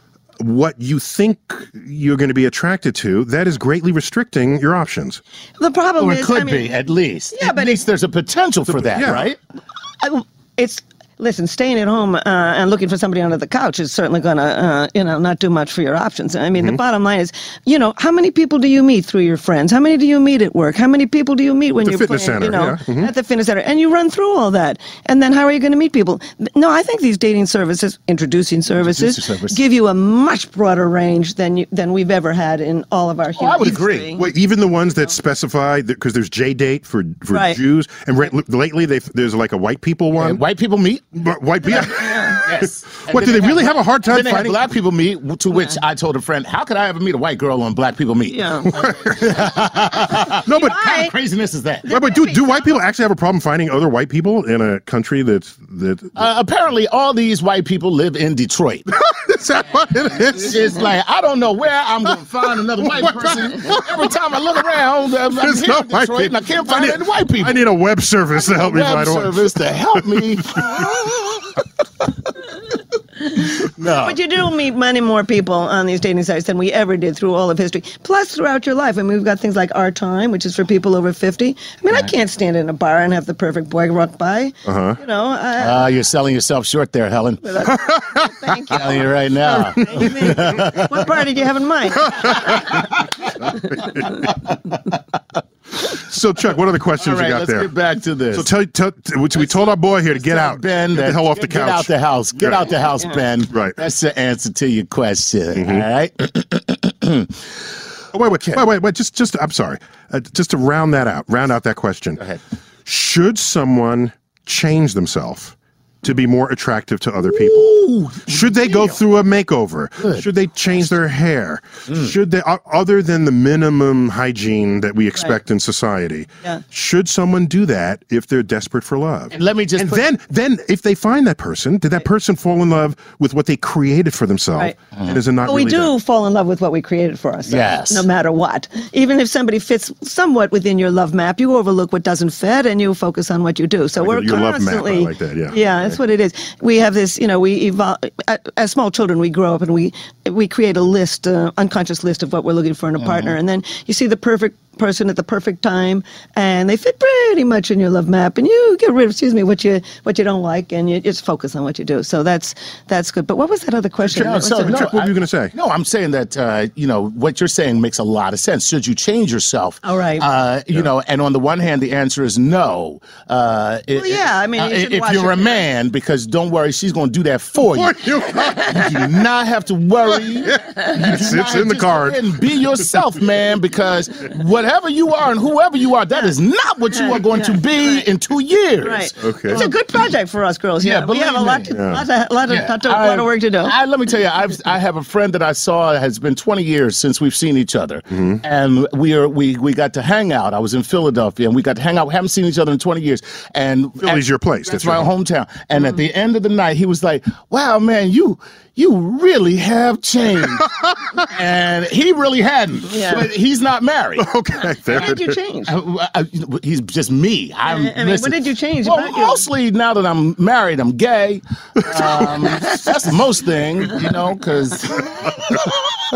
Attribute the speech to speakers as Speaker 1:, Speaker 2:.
Speaker 1: what you think you're going to be attracted to that is greatly restricting your options
Speaker 2: The problem
Speaker 3: Or
Speaker 2: is
Speaker 3: it could
Speaker 2: I mean,
Speaker 3: be, at least.
Speaker 2: Yeah,
Speaker 3: at
Speaker 2: but
Speaker 3: least there's a potential for that,
Speaker 1: yeah.
Speaker 3: right?
Speaker 2: I, it's listen staying at home uh, and looking for somebody under the couch is certainly going to uh, you know not do much for your options i mean the bottom line is you know how many people do you meet through your friends how many do you meet at work how many people do you meet when
Speaker 1: the
Speaker 2: you're
Speaker 1: fitness
Speaker 2: playing, you
Speaker 1: center,
Speaker 2: know
Speaker 1: yeah.
Speaker 2: at the fitness center and you run through all that and then how are you going to meet people Th- no i think these dating services introducing services
Speaker 3: Introducing services.
Speaker 2: give you a much broader range than you, than we've ever had in all of our
Speaker 3: Oh,
Speaker 2: human
Speaker 3: I would
Speaker 2: history.
Speaker 3: agree.
Speaker 1: Wait, even the ones that specify because there's J date for for
Speaker 2: Right.
Speaker 1: Jews, and re- lately they there's like a white people
Speaker 3: And
Speaker 1: one.
Speaker 3: white people meet.
Speaker 1: But white people.
Speaker 3: Yes. And
Speaker 1: What,
Speaker 3: then
Speaker 1: do they really have a hard time
Speaker 3: then they have
Speaker 1: finding-
Speaker 3: black people meet? w- To which I told a friend, "How could I ever meet a white girl on black people meet?
Speaker 2: yeah
Speaker 1: no, but
Speaker 3: What kind
Speaker 2: I-
Speaker 3: of craziness is that?"
Speaker 1: wait, but do do white people actually have a problem finding other white people in a country that's that?
Speaker 3: Uh, apparently, all these white people live in Detroit.
Speaker 1: is that what it is?
Speaker 3: It's just like I don't know where I'm going to find another white person. Every time I look around, I'm, I'm
Speaker 1: There's
Speaker 3: here
Speaker 1: no
Speaker 3: in Detroit,
Speaker 1: white
Speaker 3: and I can't find
Speaker 1: people.
Speaker 3: any white people.
Speaker 1: I need a web service to help me
Speaker 3: Web
Speaker 1: find one.
Speaker 3: service to help me. No.
Speaker 2: But you do meet many more people on these dating sites than we ever did through all of history. Plus, throughout your life, I mean, we've got things like Our Time, which is for people over 50. I mean, I can't stand in a bar and have the perfect boy walk by. Uh-huh. You know, I,
Speaker 3: Ah, you're selling yourself short there, Helen.
Speaker 2: thank you.
Speaker 3: Telling you right now.
Speaker 2: what bar did you have in mind?
Speaker 1: So, Chuck, what other
Speaker 3: All
Speaker 1: questions
Speaker 3: right,
Speaker 1: you got
Speaker 3: let's
Speaker 1: there?
Speaker 3: get back to this.
Speaker 1: so, tell, tell, which we told our boy here to get out,
Speaker 3: Ben,
Speaker 1: get the
Speaker 3: that-
Speaker 1: hell off the
Speaker 3: get-
Speaker 1: couch.
Speaker 3: Get out the house. Get
Speaker 1: Yeah.
Speaker 3: out the house, Ben.
Speaker 1: Right. Mm-hmm.
Speaker 3: That's the answer to your question. all right.
Speaker 1: Oh, wait, wait, wait, wait, wait. Just, just. I'm sorry. Uh, just to round that out, round out that question. Go
Speaker 3: ahead.
Speaker 1: Should someone change themselves to be more attractive to other people? Should they go through a makeover? Should they change their hair?
Speaker 3: Mm.
Speaker 1: Should they, o- other than the minimum hygiene that we expect in society,
Speaker 2: Yeah.
Speaker 1: should someone do that if they're desperate for love?
Speaker 3: Let me just
Speaker 1: and
Speaker 3: put-
Speaker 1: then, then if they find that person, did that person fall in love with what they created for themselves?
Speaker 2: Right.
Speaker 1: And is it not?
Speaker 2: But we
Speaker 1: really them?
Speaker 2: do fall in love with what we created for ourselves.
Speaker 3: Yes.
Speaker 2: No matter what. Even if somebody fits somewhat within your love map, you overlook what doesn't fit and you focus on what you do. So we're
Speaker 1: your love map, I
Speaker 2: constantly.
Speaker 1: like that, yeah.
Speaker 2: that's what it is. We have this, you know, we evolve. As small children, we grow up and we we create a list, uh, unconscious list of what we're looking for
Speaker 1: Mm-hmm.
Speaker 2: in a partner. And then you see the perfect person at the perfect time and they fit pretty much in your love map and you get rid of excuse me what you what you don't like and you just focus on what you do so that's that's good but what was that other question
Speaker 3: No,
Speaker 2: What was
Speaker 3: so,
Speaker 2: it?
Speaker 3: no,
Speaker 1: Chuck, what were
Speaker 3: I-
Speaker 1: you gonna say?
Speaker 3: No, I'm saying that uh, you know what you're saying makes a lot of sense. Should you change yourself?
Speaker 2: All right.
Speaker 3: Uh, you know, and on the one hand, the answer is no. Uh, well,
Speaker 2: yeah, I mean, you should
Speaker 3: if
Speaker 2: wash
Speaker 3: you're
Speaker 2: your
Speaker 3: a
Speaker 2: hair.
Speaker 3: man, because don't worry, she's going to do that for you. you do not have to worry.
Speaker 1: It's, it's in the
Speaker 3: Just
Speaker 1: card.
Speaker 3: go ahead And be yourself, man, because whatever you are and whoever you are, that is not what you are going to be in two years.
Speaker 2: Right.
Speaker 1: Okay.
Speaker 2: It's a good project for us girls.
Speaker 3: Yeah,
Speaker 2: Yeah, we have a
Speaker 3: believe
Speaker 2: lot
Speaker 3: me.
Speaker 2: to, lot to, lot to, lot to- lot of work to do.
Speaker 3: I, let me tell you, I've, I have a friend that I saw has been 20 years since we've seen each other,
Speaker 1: Mm-hmm.
Speaker 3: and we are we we got to hang out. I was in Philadelphia, and we got to hang out. We haven't seen each other in 20 years, and
Speaker 1: Philly's
Speaker 3: at-
Speaker 1: your place.
Speaker 3: That's
Speaker 1: That's your
Speaker 3: my hometown. And at
Speaker 2: Mm-hmm.
Speaker 3: the end of the night, he was like, "Wow, man, you you really have changed," and he really hadn't.
Speaker 2: Yeah.
Speaker 3: But he's not married.
Speaker 1: Okay, there
Speaker 2: How did
Speaker 1: it
Speaker 2: you
Speaker 1: is.
Speaker 2: change?
Speaker 3: I- I- he's just me. I'm.
Speaker 2: I mean,
Speaker 3: listen-
Speaker 2: what did you change
Speaker 3: Well,
Speaker 2: about you?
Speaker 3: mostly now that I'm married, I'm gay. Um, that's the most thing, you know, because